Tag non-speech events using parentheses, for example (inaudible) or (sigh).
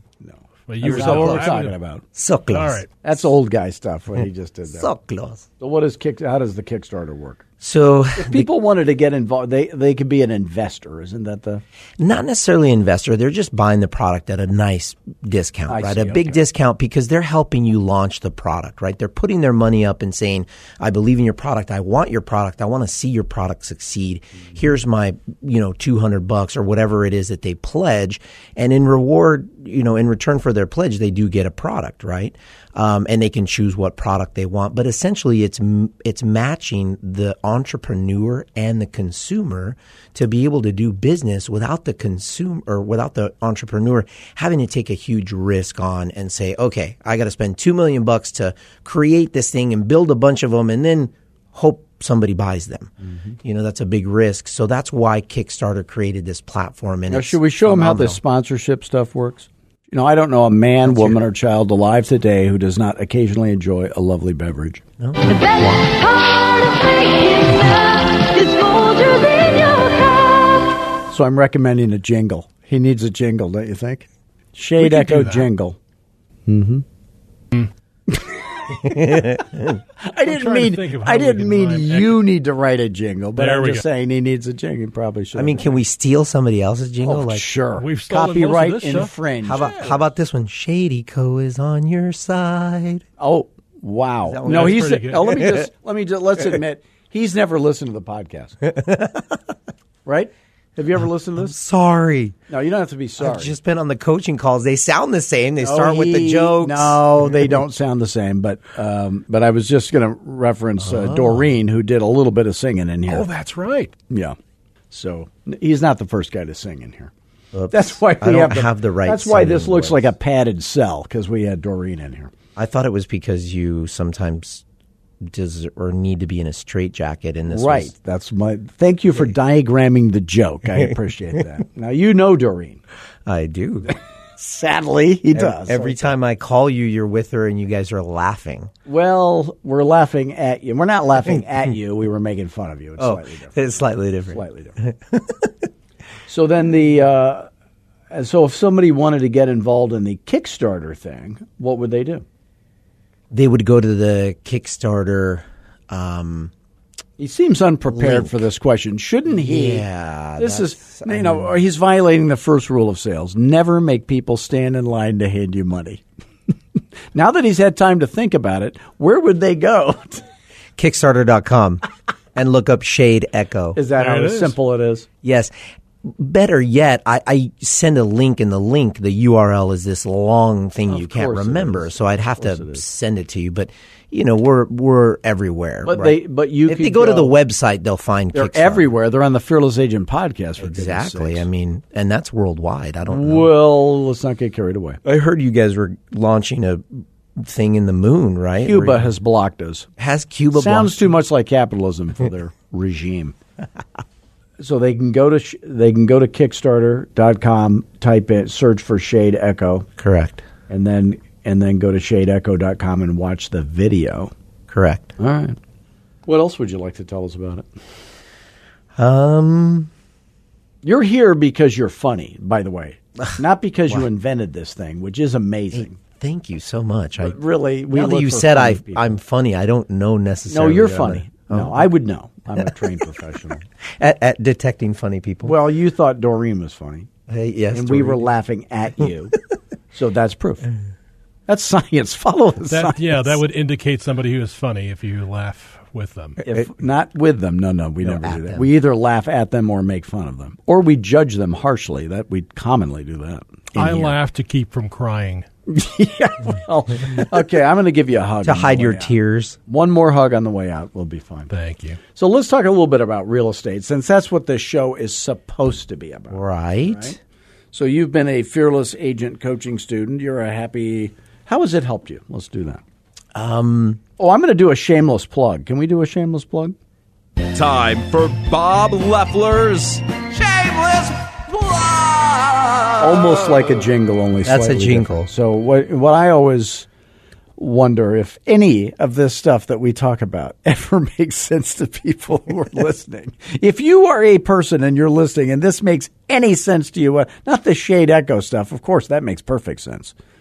But That's you were not so what we're I- talking about. so close, All right. That's old guy stuff. What he just did there. so close. So what is kick? How does the Kickstarter work? So (laughs) People wanted to get involved. They they could be an investor, isn't that the? not necessarily an investor. They're just buying the product at a nice discount, right? see, a big discount because they're helping you launch the product, right? They're putting their money up and saying, I believe in your product. I want your product. I want to see your product succeed. Here's my, you know, 200 bucks or whatever it is that they pledge. And in reward, you know, in return for their pledge, they do get a product, right? Um, and they can choose what product they want. But essentially, it's m- it's matching the entrepreneur and the consumer to be able to do business without the consumer or without the entrepreneur having to take a huge risk on and say, okay, I got to spend two million bucks to create this thing and build a bunch of them, and then hope somebody buys them. Mm-hmm. You know, that's a big risk. So that's why Kickstarter created this platform. And Now, it's should we show them how this phenomenal. sponsorship stuff works? You know, I don't know a man, woman, or child alive today who does not occasionally enjoy a lovely beverage. The best part of making love is Folgers in your cup. So I'm recommending a jingle. He needs a jingle, don't you think? Shade could Echo do that. jingle. (laughs) Mm-hmm. I didn't trying to mean think of how I we didn't can mean rhyme you need to write a jingle, but There I'm we just go. saying he needs a jingle. He probably should. I mean, can we steal somebody else's jingle? oh, like, sure. We've stolen most of copyright this stuff. infringed. How about how about this one? Shady Co is on your side. Oh wow! what- No, That's he's. pretty good. Oh, let me just let me just (laughs) let's admit he's never listened to the podcast, right? Have you ever listened to this? Sorry. No, you don't have to be sorry. Oh, I've just been on the coaching calls. They sound the same. They start with the he- jokes. No, they don't sound the same. But um, but I was just going to reference Oh. uh, Doreen, who did a little bit of singing in here. Oh, that's (laughs) right. yeah. So n- he's not the first guy to sing in here. Oops. That's why we I don't have, the, have the right That's why this singing looks voice. like a padded cell because we had Doreen in here. I thought it was because you sometimes does or need to be in a straitjacket in this. Right. was- That's my. Thank you for diagramming the joke. I appreciate that. Now you know Doreen. (laughs) I do. Sadly, he does. Every time I call you, you're with her, and you guys are laughing. well, we're laughing at you. We're not laughing at you. We were making fun of you. It's Oh, slightly different. it's slightly different. Slightly different. (laughs) so then the. Uh, and so if somebody wanted to get involved in the Kickstarter thing, what would they do? They would go to the Kickstarter. Um, He seems unprepared for this question. Shouldn't he? Yeah, This is, you know, he's violating the first rule of sales never make people stand in line to hand you money. (laughs) now that he's had time to think about it, where would they go? (laughs) Kickstarter.com and look up Shade Echo. is that There how it is. simple it is? Yes. Better yet, I, I send a link, and the link, the URL, is this long thing you can't course it remember. is. So I'd have to send it to you. But you know, we're we're everywhere. But right? they- but you if they could go, to the go- website, they'll find They're Kickstarter. everywhere. They're on the Fearless Agent podcast. For goodness Exactly. I sakes. mean, and that's worldwide. I don't know. Well, let's not get carried away. I heard you guys were launching a thing in the moon, right? Cuba Where- has blocked us. has Cuba Sounds blocked- too much like capitalism for (laughs) their regime. So they can go to sh- they can go to Kickstarter.com, type in search for Shade Echo, correct. and then and then go to shadeecho.com and watch the video. Correct. All right. What else would you like to tell us about it? Um. You're here because you're funny, by the way, not because you invented this thing, which is amazing. Thank you so much. I Really, we now that look you for said funny I, people. I'm funny, I don't know No, necessarily. Oh. you're that I'm funny. Oh. No, I would (laughs) know. I'm a trained professional. a- At, at detecting funny people. Well, you thought Doreen was funny. Hey, yes, and we Tori. were laughing at you. so that's proof. That's science. (laughs) Follow the That, science. yeah, that would indicate somebody who is funny if you laugh with them. If not with them, no, no, we never at do that. them. We either laugh at them or make fun of them, or we judge them harshly. That we commonly do that. I laugh to keep from crying. Well, Oh, okay, I'm going to give you a hug to on the hide way your out. tears. One more hug on the way out. We'll be fine. Thank you. So let's talk a little bit about real estate, since that's what this show is supposed to be about. Right. So you've been a fearless agent coaching student. You're a happy. How has it helped you? Let's do that. Um, oh, I'm going to do a shameless plug. Can we do a shameless plug? Time for Bob Leffler's Shameless Plug. Almost like a jingle, only That's a slightly jingle. different. So what? What I always wonder if any of this stuff that we talk about (laughs) ever makes sense to people (laughs) who are listening. If you are a person and you're listening, and this makes any sense to you, uh, not the shade echo stuff. Of course, that makes perfect sense.